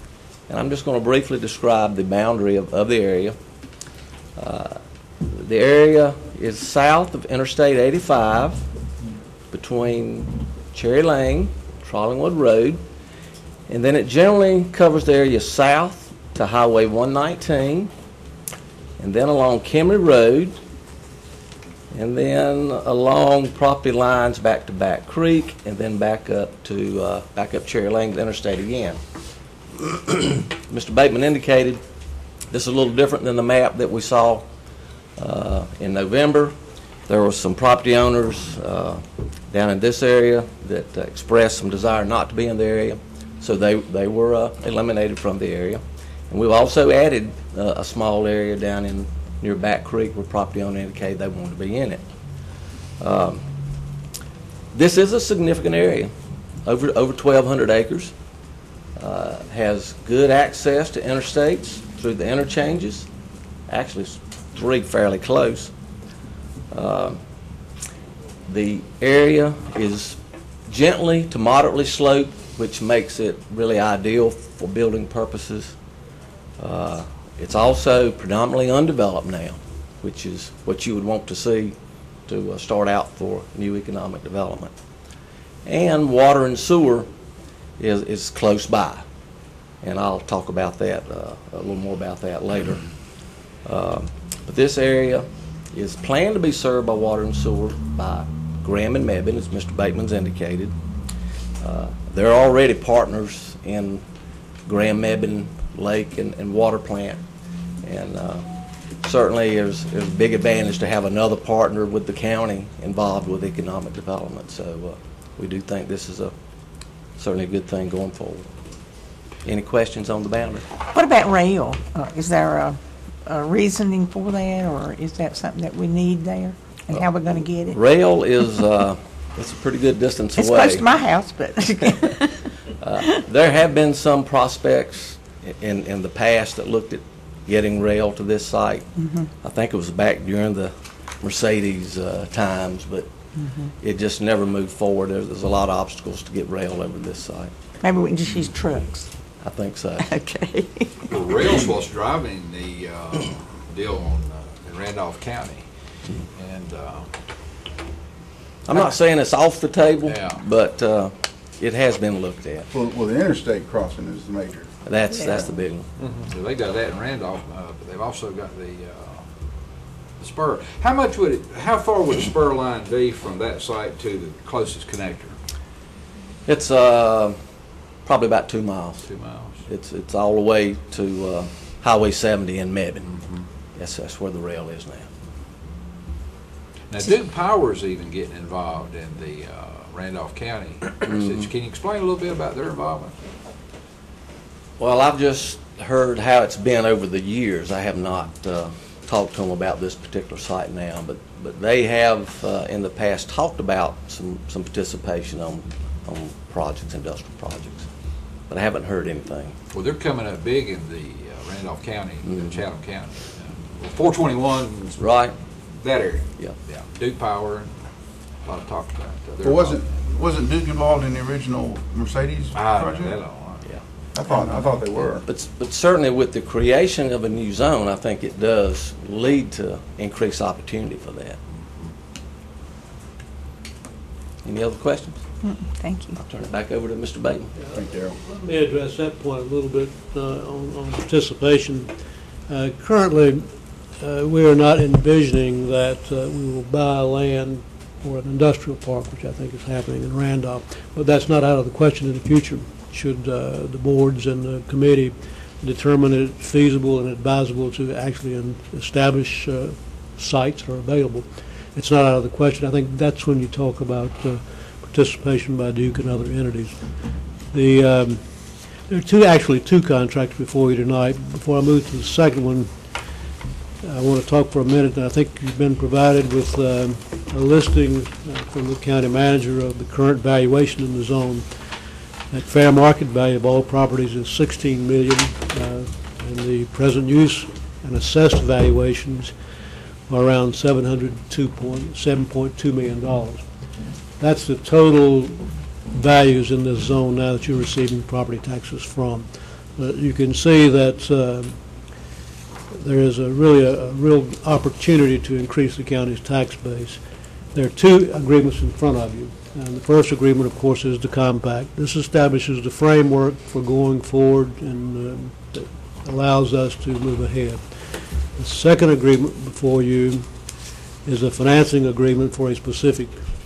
and I'm just going to briefly describe the boundary of of the area. Uh, The area is south of Interstate 85, between Cherry Lane, Trollingwood Road, and then it generally covers the area south to Highway 119, and then along Kimley Road, and then along property lines back to Back Creek, and then back up to, uh, back up Cherry Lane to Interstate again. Mr. Bateman indicated this is a little different than the map that we saw uh, in November. There were some property owners uh, down in this area that uh, expressed some desire not to be in the area, so they, they were uh, eliminated from the area. And we've also added uh, a small area down in, near Back Creek where property owner indicated they wanted to be in it. Um, This is a significant area, over, over 1,200 acres. Uh, Has good access to interstates through the interchanges, actually three fairly close. Um, The area is gently to moderately sloped, which makes it really ideal for building purposes. Uh, It's also predominantly undeveloped now, which is what you would want to see to uh, start out for new economic development. And water and sewer is, is close by. And I'll talk about that, uh, a little more about that later. Um, But this area is planned to be served by water and sewer by Graham and Mebane, as Mr. Bateman's indicated. Uh, They're already partners in Graham Mebane Lake and, and Water Plant. And uh, certainly, there's, there's a big advantage to have another partner with the county involved with economic development. So uh, we do think this is a, certainly a good thing going forward. Any questions on the boundary? What about rail? Uh, Is there a, a reasoning for that, or is that something that we need there? And how we're gonna get it? Rail is, uh, it's a pretty good distance away. It's away. close to my house, but, Uh, There have been some prospects in, in the past that looked at getting rail to this site. Mhm. I think it was back during the Mercedes uh, times, but Mhm. it just never moved forward. There's, there's a lot of obstacles to get rail over this site. maybe we can just use trucks. I think so. Okay. Well, rail's was driving the uh, deal on, uh, in Randolph County. And uh, I'm not saying it's off the table, Yeah. but uh, it has been looked at. Well, well, the interstate crossing is the major. That's, that's the big one. so they got that in Randolph, uh, but they've also got the uh, the spur. How much would it, how far would a spur line be from that site to the closest connector? It's uh, probably about two miles. Two miles. It's, it's all the way to uh, Highway 70 in Mebane. Yes, that's where the rail is now. Now Duke Power's even getting involved in the uh, Randolph County. Mhm. Can you explain a little bit about their involvement? Well, I've just heard how it's been over the years. I have not uh, talked to them about this particular site now, but, but they have uh, in the past talked about some, some participation on, on projects, industrial projects. But I haven't heard anything. Well, they're coming up big in the uh, Randolph County, Mhm. Chatham County. Uh, 421, Right? that area. Yeah. Yeah, Duke Power, a lot of talk about. uh, their Well, wasn't, wasn't Duke involved in the original Mercedes I know project? that all. Yeah. I thought, I thought they were. But, but certainly with the creation of a new zone, I think it does lead to increased opportunity for that. Any other questions? Mm, Thank you. I'll turn it back over to Mr. Bateman. Thank you, Darrell. Let me address that point a little bit uh, on on participation. Uh, Currently, uh, we are not envisioning that uh, we will buy land for an industrial park, which I think is happening in Randolph, but that's not out of the question in the future. should uh, the boards and the committee determine it feasible and advisable to actually in- establish uh, sites that are available. It's not out of the question. I think that's when you talk about uh, participation by Duke and other entities. The, um, there are two, actually two contracts before you tonight. Before I move to the second one, I want to talk for a minute, I think you've been provided with um, a listing uh, from the county manager of the current valuation in the zone. That fair market value of all properties is 16 million, uh, and the present use and assessed valuations are around 702.7.2 million dollars. That's the total values in this zone now that you're receiving property taxes from. But you can see that um, there is a really a, a real opportunity to increase the county's tax base. There are two agreements in front of you. And the first agreement, of course, is the compact. This establishes the framework for going forward and that allows us to move ahead. The second agreement before you is a financing agreement for a specific